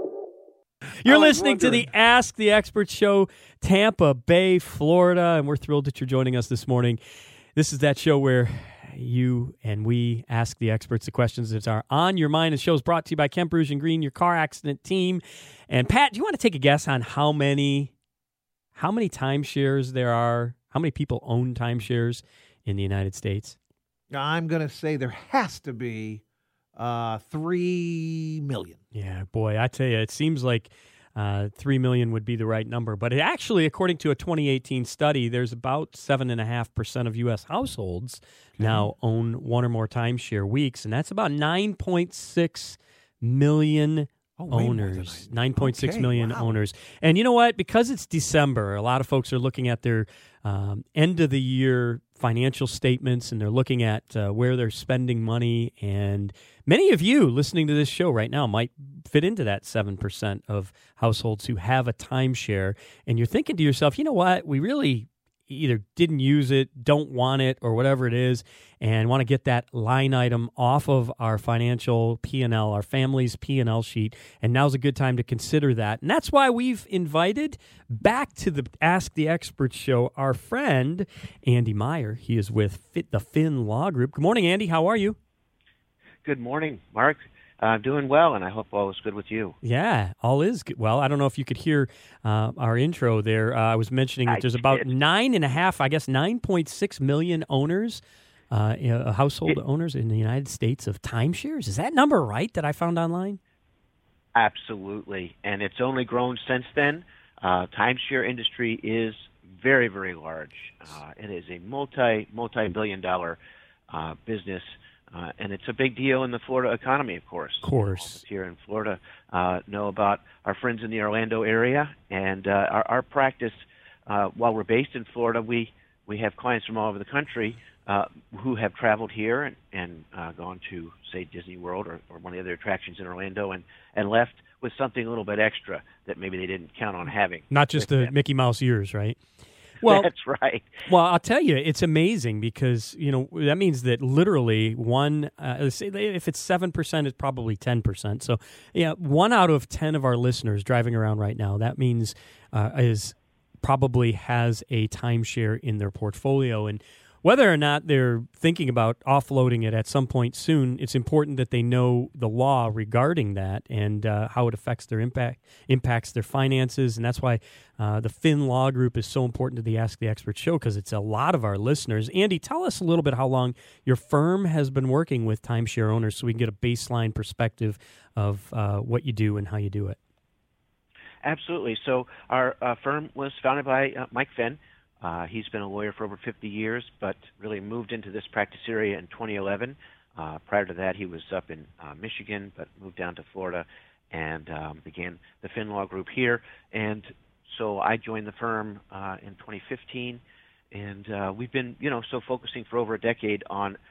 You're listening to the Ask the Experts show, Tampa Bay, Florida, and we're thrilled that you're joining us this morning. This is that show where you and we ask the experts the questions that are on your mind. The show is brought to you by Kemp Ruge and Green, your car accident team. And Pat, do you want to take a guess on how many how many timeshares there are? How many people own timeshares in the United States? I'm going to say there has to be uh, three million. Yeah, boy, I tell you, it seems like uh, three million would be the right number. But it actually, according to a 2018 study, there's about seven and a half percent of U.S. households okay. now own one or more timeshare weeks, and that's about 9.6 million Oh, owners, nine point six okay, million wow. owners. And you know what? Because it's December, a lot of folks are looking at their um, end of the year financial statements and they're looking at uh, where they're spending money. And many of you listening to this show right now might fit into that 7% of households who have a timeshare. And you're thinking to yourself, you know what? We really either didn't use it, don't want it, or whatever it is, and want to get that line item off of our financial P&L, our family's P&L sheet, and now's a good time to consider that. And that's why we've invited back to the Ask the Experts show our friend Andy Meyer. He is with Fit the Finn Law Group. Good morning, Andy. How are you? Good morning, Mark. Uh, doing well, and I hope all is good with you. Yeah, all is good. Well, I don't know if you could hear uh, our intro there. Uh, I was mentioning that there's about nine and a half, I guess, nine point six million owners, uh, uh, household it, owners in the United States of timeshares. Is that number right that I found online? Absolutely, and it's only grown since then. Uh, timeshare industry is very, very large. it is a multi multi billion dollar business. Uh, and it's a big deal in the Florida economy, of course. Of course. Here in Florida, uh, know about our friends in the Orlando area, and uh, our, our practice. Uh, while we're based in Florida, we we have clients from all over the country uh, who have traveled here and, and uh, gone to, say, Disney World or, or one of the other attractions in Orlando, and and left with something a little bit extra that maybe they didn't count on having. Not just the. Mickey Mouse ears, right? Well, that's right. Well, I'll tell you, it's amazing because you know that means that literally one, uh, say if it's seven percent, it's probably ten percent. So, yeah, one out of ten of our listeners driving around right now, that means uh, is probably has a timeshare in their portfolio, and whether or not they're thinking about offloading it at some point soon, it's important that they know the law regarding that and uh, how it affects their impact, impacts their finances, and that's why uh, the Finn Law Group is so important to the Ask the Expert show because it's a lot of our listeners. Andy, tell us a little bit how long your firm has been working with timeshare owners, so we can get a baseline perspective of uh, what you do and how you do it. Absolutely. So our uh, firm was founded by uh, Mike Finn. Uh, he's been a lawyer for over 50 years, but really moved into this practice area in 2011. Uh, prior to that, he was up in uh, Michigan, but moved down to Florida and um, began the Finn Law Group here. And so I joined the firm uh, in 2015, and uh, we've been, you know, so focusing for over a decade on